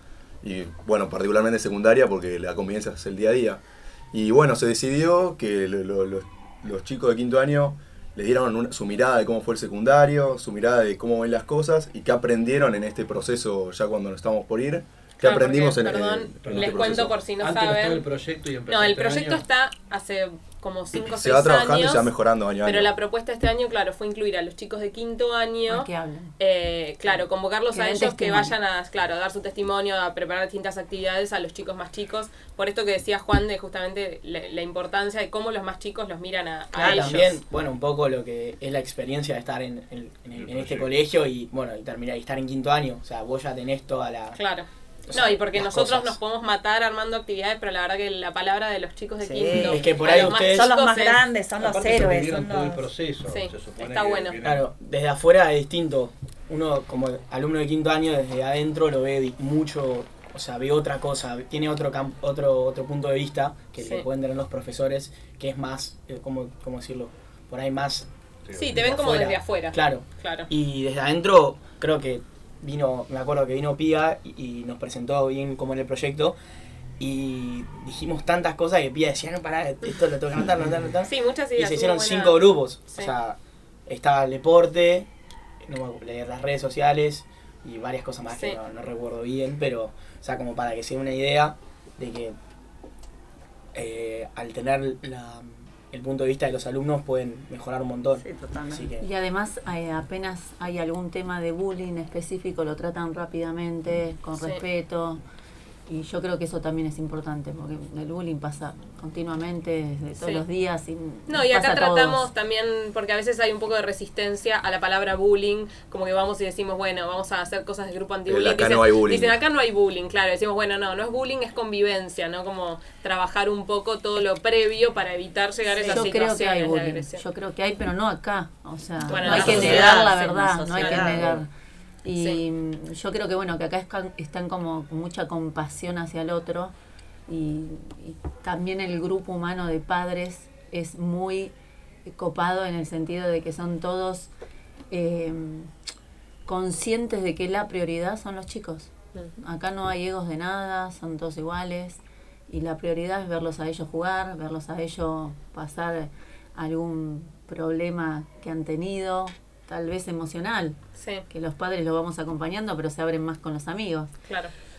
Y bueno, particularmente secundaria porque la convivencia es el día a día. Y bueno, se decidió que lo- lo- los, los chicos de quinto año le dieron una- su mirada de cómo fue el secundario, su mirada de cómo ven las cosas y qué aprendieron en este proceso ya cuando nos estamos por ir. ¿Qué Ah, porque, aprendimos en, Perdón, en- en este les proceso. cuento por si no Antes no estaba el saben. proyecto y este en No, el proyecto presentación está hace como 5 o 6 años. Se va trabajando y se va mejorando año a año. Pero la propuesta este año, claro, fue incluir a los chicos de quinto año. Ah, que hablan. eh, claro, convocarlos Que a den ellos que testimonio. vayan a, claro, a dar su testimonio, a preparar distintas actividades a los chicos más chicos. Por esto que decía Juan de justamente la, la importancia de cómo los más chicos los miran a, a Claro, ellos. también, bueno, un poco lo que es la experiencia de estar en, en- en- en este colegio y, bueno, y terminar y estar en quinto año. O sea, vos ya tenés toda la... Claro. o sea, no, y porque las nosotros cosas. nos podemos matar armando actividades, pero la verdad que la palabra de los chicos de Sí. quinto. Es que por a ahí los más ustedes- Son los chicos más es- grandes, son los Aparte héroes. sobrevivieron son todo el los- proceso. Sí, se supone está que bueno. vienen- Claro, desde afuera es distinto. Uno como alumno de quinto año desde adentro lo ve di- mucho, o sea, ve otra cosa, tiene otro camp- otro otro punto de vista que Sí. le pueden tener los profesores, que es más, eh, ¿cómo, cómo decirlo? Por ahí más... Sí, te ven como desde afuera. Claro. Claro. Y desde adentro creo que vino, me acuerdo que vino Pía y, y nos presentó bien como en el proyecto y dijimos tantas cosas que Pía decía, no, pará, esto lo tengo que anotar, anotar, anotar. Sí, muchas Y ideas. se hubo hicieron buena- cinco grupos. Sí. O sea, estaba el deporte, no me acu- leer las redes sociales y varias cosas más Sí. que no, no recuerdo bien, pero, o sea, como para que se dé una idea de que eh, al tener la- el punto de vista de los alumnos pueden mejorar un montón. Sí, totalmente. Así que, Y además eh, apenas hay algún tema de bullying específico, lo tratan rápidamente, con Sí. respeto. Y yo creo que eso también es importante, porque el bullying pasa continuamente, desde todos Sí. los días. Y No, y acá pasa a todos. tratamos también, porque a veces hay un poco de resistencia a la palabra bullying, como que vamos y decimos, bueno, vamos a hacer cosas del grupo anti-bullying. El acá dicen, no hay bullying. dicen, acá no hay bullying, claro, decimos, bueno, no, no es bullying, es convivencia, ¿no? Como trabajar un poco todo lo previo para evitar llegar a Sí. esas Yo creo situaciones que hay de bullying. agresión. Yo creo que hay, pero no acá. O sea, Bueno, no hay la que sociedad, negar la sí, la verdad, no hay que sociedad. negar. Y Sí. mm, yo creo que bueno, que acá escan- están como con mucha compasión hacia el otro y, y también el grupo humano de padres es muy copado en el sentido de que son todos eh, conscientes de que la prioridad son los chicos. Mm. Acá no hay egos de nada, son todos iguales y la prioridad es verlos a ellos jugar, verlos a ellos pasar algún problema que han tenido, tal vez emocional, Sí, que los padres lo vamos acompañando, pero se abren más con los amigos. claro.